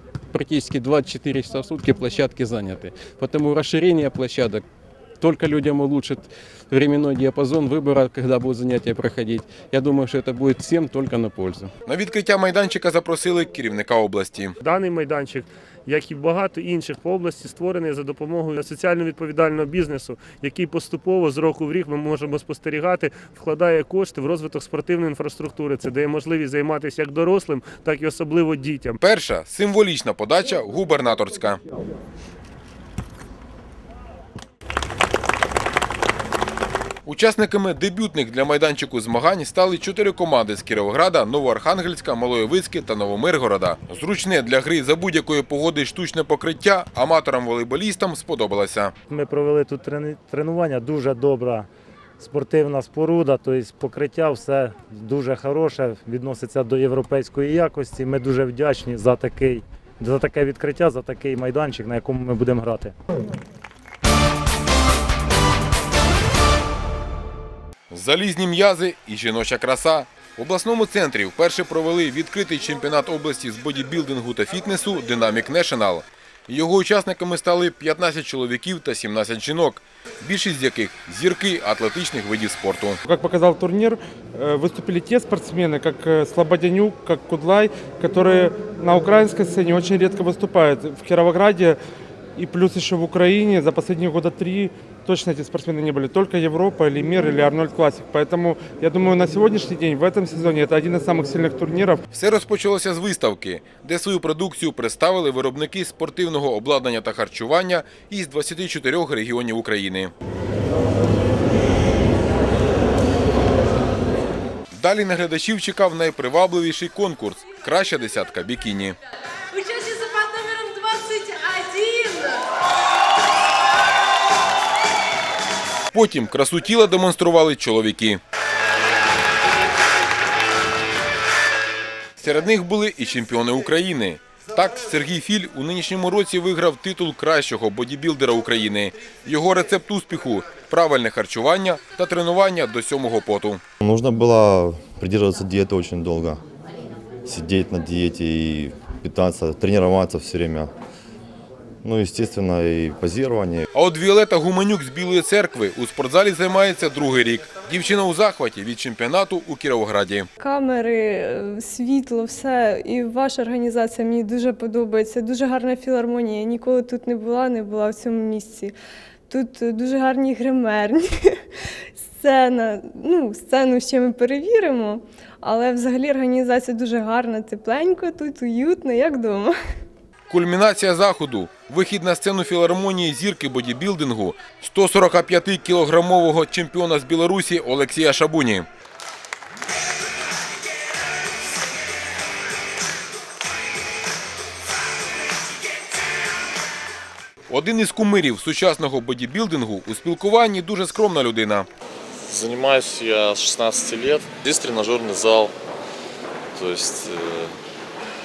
практически 24 часа в сутки площадки заняты. Потому расширение площадок только людям улучшит временной диапазон выбора, когда будут занятия проходить. Я думаю, что это будет всем только на пользу. На відкриття майданчика запросили керівника області. Даний майданчик, як і багато інших по області, створений за допомогою соціально відповідального бізнесу, який поступово з року в рік ми можемо спостерігати, вкладає кошти в розвиток спортивної інфраструктури. Це дає можливість займатися як дорослим, так і особливо дітям. Перша символічна подача губернаторська. Учасниками дебютних для майданчику змагань стали чотири команди з Кіровограда, Новоархангельська, Малоєвицьке та Новомиргорода. Зручне для гри за будь-якої погоди штучне покриття аматорам-волейболістам сподобалося. Ми провели тут тренування, дуже добра спортивна споруда, тобто покриття все дуже хороше, відноситься до європейської якості. Ми дуже вдячні за такий. За таке відкриття, за такий майданчик, на якому ми будемо грати. Залізні м'язи і жіноча краса. В обласному центрі вперше провели відкритий чемпіонат області з бодібілдингу та фітнесу Динамік Нешенал. Його учасниками стали 15 чоловіків та 17 жінок, більшість з яких зірки атлетичних видів спорту. Як показав турнір, е, виступили ті спортсмени, як е, Слободянюк, як Кудлай, які на українській сцені дуже рідко виступають в Кіровограді. И плюс еще в Украине за последние года три точно эти спортсмены не были. Только Европа или мир, или Арнольд Классик. Поэтому, я думаю, на сегодняшний день, в этом сезоне, это один из самых сильных турниров. Все розпочалося з виставки, де свою продукцію представили виробники спортивного обладнання та харчування із 24 регіонів України. Далі на глядачів чекав найпривабливіший конкурс краща десятка бікіні. Под номером 21. Потім красу тіла демонстрували чоловіки. Серед них були і чемпіони України. Так, Сергій Філь у нинішньому році виграв титул кращого бодібілдера України. Його рецепт успіху – правильне харчування та тренування до сьомого поту. Нужно было придерживаться диеты очень долго. Сидеть на диете и питаться, тренироваться все время. Ну, естественно, и позирование. А от Віолета Гуменюк з Білої церкви у спортзалі займається другий рік. Дівчина у захваті від чемпіонату у Кіровограді. Камери, світло, все. І ваша організація мені дуже подобається. Дуже гарна філармонія. Ніколи тут не була, не була в цьому місці. Тут дуже гарні гримерні, сцена. Ну, сцену ще ми перевіримо, але взагалі організація дуже гарна, тепленько, тут уютно, як вдома. Кульмінація заходу – вихід на сцену філармонії зірки бодібілдингу 145-кілограмового чемпіона з Білорусі Олексія Шабуні. Один із кумирів сучасного бодібілдингу у спілкуванні дуже скромна людина. Занимаюсь я с 16 лет. Здесь тренажерный зал. То есть э,